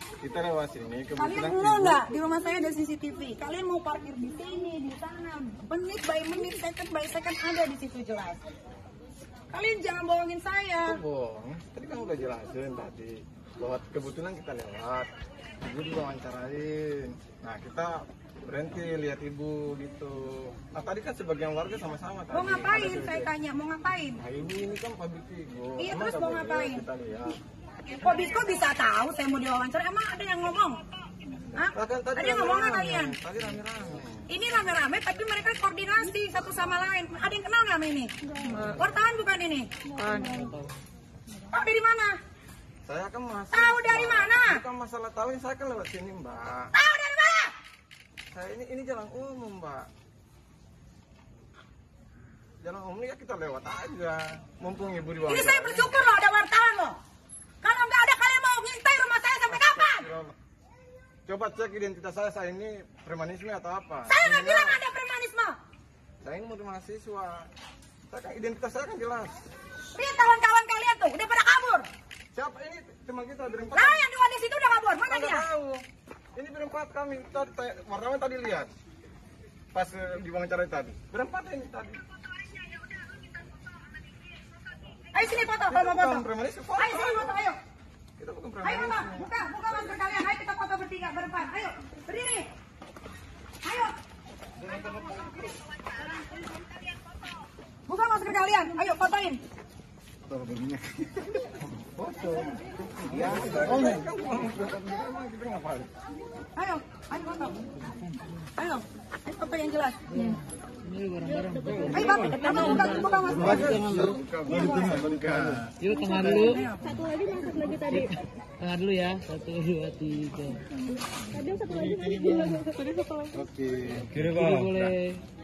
Kita lewat sini Kalian ibu- nggak di rumah saya ada CCTV. Kalian mau parkir di sini, di sana, menit by menit, second by second ada di situ jelas. Kalian jangan bohongin saya. Itu bohong. Tadi kan udah jelasin tadi bahwa kebetulan kita lewat. Ibu diwawancarain. Nah kita berhenti lihat ibu gitu. Nah tadi kan sebagian warga sama-sama tadi. Mau ngapain? Saya tanya mau ngapain? Nah ibu ini kan public figure. Iya, Emang terus mau ngapain? Kita lihat. Kok bisa tahu saya mau diwawancara? Emang ada yang ngomong? Hah? Tadi Ada ngomong rame-rame. kalian? Tadi rame-rame. Ini rame-rame tapi mereka koordinasi satu sama lain. Ada yang kenal nggak sama ini? Wartawan bukan ini? Tahu dari mana? Saya kan masih. Tahu dari mana? Bukan masalah tahu saya kan lewat sini mbak. Tahu dari mana? Saya ini ini jalan umum mbak. Jalan umum ya kita lewat aja. Mumpung ibu di Ini saya bersyukur loh ada wartawan loh. Kalau nggak ada kalian mau ngintai rumah saya sampai kapan? Coba cek identitas saya, saya ini premanisme atau apa? Saya nggak Ini bilang ada premanisme. Saya ini mau mahasiswa. Saya kan identitas saya kan jelas. Lihat kawan-kawan kalian tuh udah pada kabur. Siapa ini teman kita berempat? Lah yang di Wadis itu udah kabur. Mana dia? tahu. Ini berempat kami tadi wartawan tadi lihat pas eh, diwawancara tadi. Berempat ini tadi. Ayo sini foto, Kita foto, foto. premanisme. Ayo sini foto, ayo. Kita bukan Ayo foto, premanisme. buka, buka masker kalian. Ayo kita foto bertiga, berempat. Ayo, berdiri. Ayo. Buka masker kalian. Ayo fotoin. Foto. Ya, emang kita ngapain? Ayo, ayo foto. Ayo, ayo foto yang jelas. Bapak, bapak buka, buka masker. Buka, buka, buka. Yuk tengah dulu. Satu lagi masuk lagi tadi. Tengah dulu ya. Satu, dua, tiga. Tadi yang satu lagi tadi bilang tadi satu lagi. Oke. Kiri boleh.